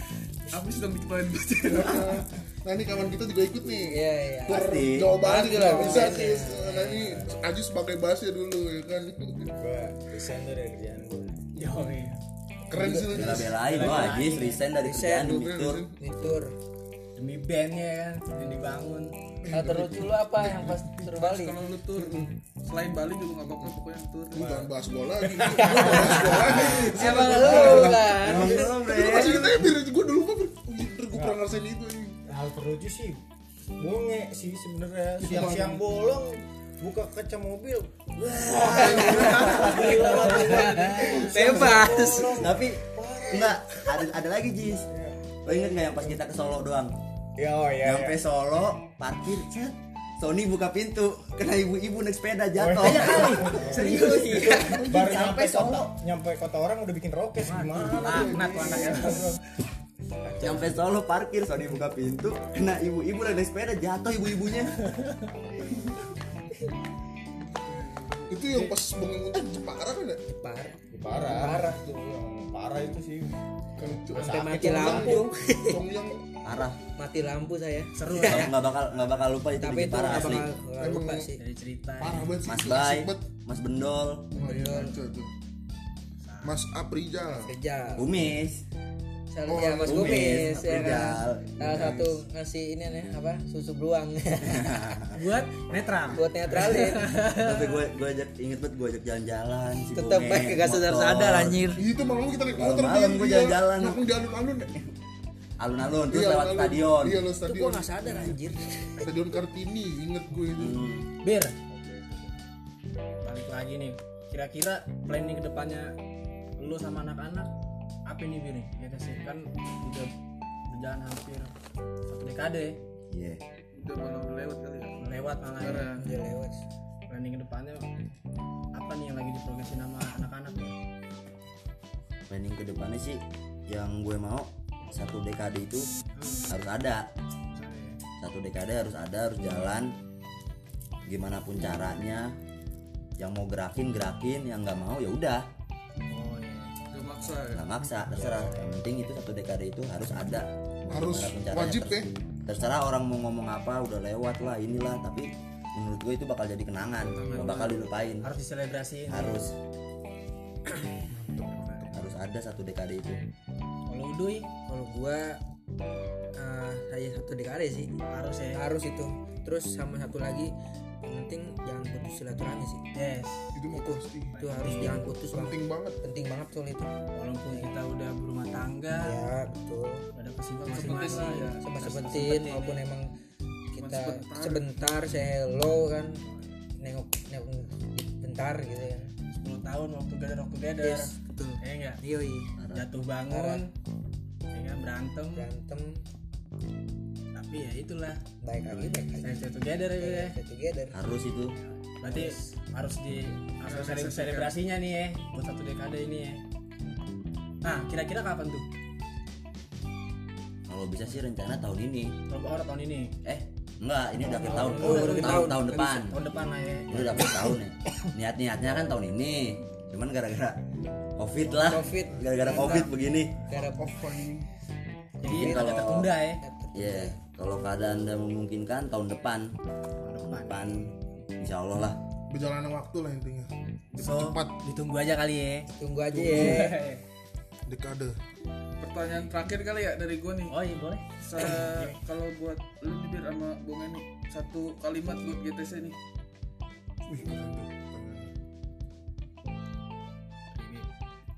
habis dong diketahuin baca Nah ini kawan kita juga ikut nih. iya iya Tur Pasti. Jawa Bali lah bisa sih. Nah ini Aju sebagai bassnya dulu ya kan. Desain tuh dari kerjaan gue. Keren sih lu. Jis. bela-belain gue Ajis resign dari kerjaan demi tur Nitur. Demi bandnya kan, yang dibangun. Kalau terlucu lu Eh, apa yang pas seru Bali? kalau lu tur selain Bali juga nggak apa-apa pokoknya tur Lu jangan bahas bola lagi. Lu bahas bola lagi. Emang lu kan. Emang belum, Itu Bre. masih kita ya biar gue dulu mah gue pernah ngerasain itu. anjing. Hal terlucu sih. Bonge sih sebenarnya siang-siang bolong buka kaca mobil. Bebas. tapi enggak ada ada lagi Jis lo inget nggak yang pas kita ke Solo doang Ya oh ya. nyampe Solo parkir cet Sony buka pintu kena ibu-ibu naik sepeda jatuh Iya serius Iya. Baru nyampe Solo, nyampe kota orang udah bikin rokes gimana? Laknat tuh anaknya. nyampe Solo parkir Sony buka pintu kena ibu-ibu naik sepeda jatuh ibu-ibunya Itu yang pas bangun muntah Jepara kan ya? Parah. Parah tuh. iya, Parah itu sih. Kan itu Sampai mati lampu. Tongyang parah Mati lampu saya. Seru ya. Nggak- nggak bakal nggak bakal lupa itu Tapi bikin itu parah nggak asli bakal nggak lupa sih. Dari cerita. parah banget sih. Mas klasik Bay banget. Mas Bendol Wah, iya, kacau tuh. Mas Aprija. Kerja. Oh, Umis Salah ya Mas Umis, Gomis ya kan. Rijal. Salah satu ngasih ini nih apa? Susu beruang. Buat netral. Buat netralin. tapi gue gue ajak inget banget gue ajak jalan-jalan si Tetep Bonge, baik kagak motor. sadar-sadar anjir. Itu malam kita naik motor dia- Malam-malam gua dia jalan-jalan. Langsung di alun-alun. ya? alun-alun terus Iya, lewat alun-alun. stadion Iya, lo Itu gua stadion. enggak sadar anjir. Stadion Kartini, inget gue itu. Bir. Balik lagi nih. Kira-kira planning kedepannya lu sama anak-anak apa nih Bir? nih? Ya kan sih kan udah berjalan hampir satu dekade Iya. udah malam lewat kali ya lewat malah ya. Karena Udah lewat. planning kedepannya apa nih yang lagi diprograsin sama anak-anak ya? nih? planning ke depannya sih yang gue mau satu dekade itu harus ada satu dekade harus ada harus jalan gimana pun caranya yang mau gerakin gerakin yang nggak mau ya udah Oh iya. nggak maksa ya nggak maksa terserah yang penting itu satu dekade itu harus ada Mau Harus, gimana pun caranya, wajib ya? terus- terserah orang mau ngomong apa udah lewat lah inilah tapi menurut gue itu bakal jadi kenangan nggak bakal dilupain Harus diselebrasiin. harus harus ada satu dekade itu Kalau Uduy Kalau gua eh, saya satu dekade sih. harus ya. Harus itu. Terus sama satu lagi yang penting jangan putus silaturahmi sih. Yes. Itu mau Itu pasti. itu harus jangan putus Bang. Penting banget. penting banget soal itu Walaupun kita udah berumah tangga, ya betul udah ada kesibukan masing-masing. lah ya. iya. sempat Sepetin sempetin ini. maupun emang kita sebentar. sebentar saya hello kan nengok nengok bentar gitu ya 10 tahun waktu gather rock together Yes, betul. ya enggak Yoi, jatuh bangun ya kan berantem Iya. berantem tapi ya itulah baik lagi baik lagi. stay together ya Kita Bel, ya. together. harus itu berarti harus di harus Iya, ada sele- selebrasinya nih ya buat satu dekade ini ya nah kira-kira kapan tuh kalau bisa sih rencana tahun ini kalau orang tahun ini eh enggak ini udah akhir tahun Oh, udah akhir tahun tahun depan tahun depan lah ya ini udah akhir tahun ya niat niatnya kan tahun ini cuman gara-gara covid lah Covid. gara-gara covid begini Garap jadi Mungkin agak kalau- tertunda ya ya kalau keadaan dan memungkinkan tahun depan tahun depan insya Allah lah berjalannya waktu lah intinya so cepat ditunggu aja kali ya tunggu aja ya. Iya. dekade Pertanyaan terakhir kali ya dari gua nih. oh iya boleh Eh, Sa- kalau buat lu nih biar sama Bung ini satu kalimat buat GTC nih. wih keren tuh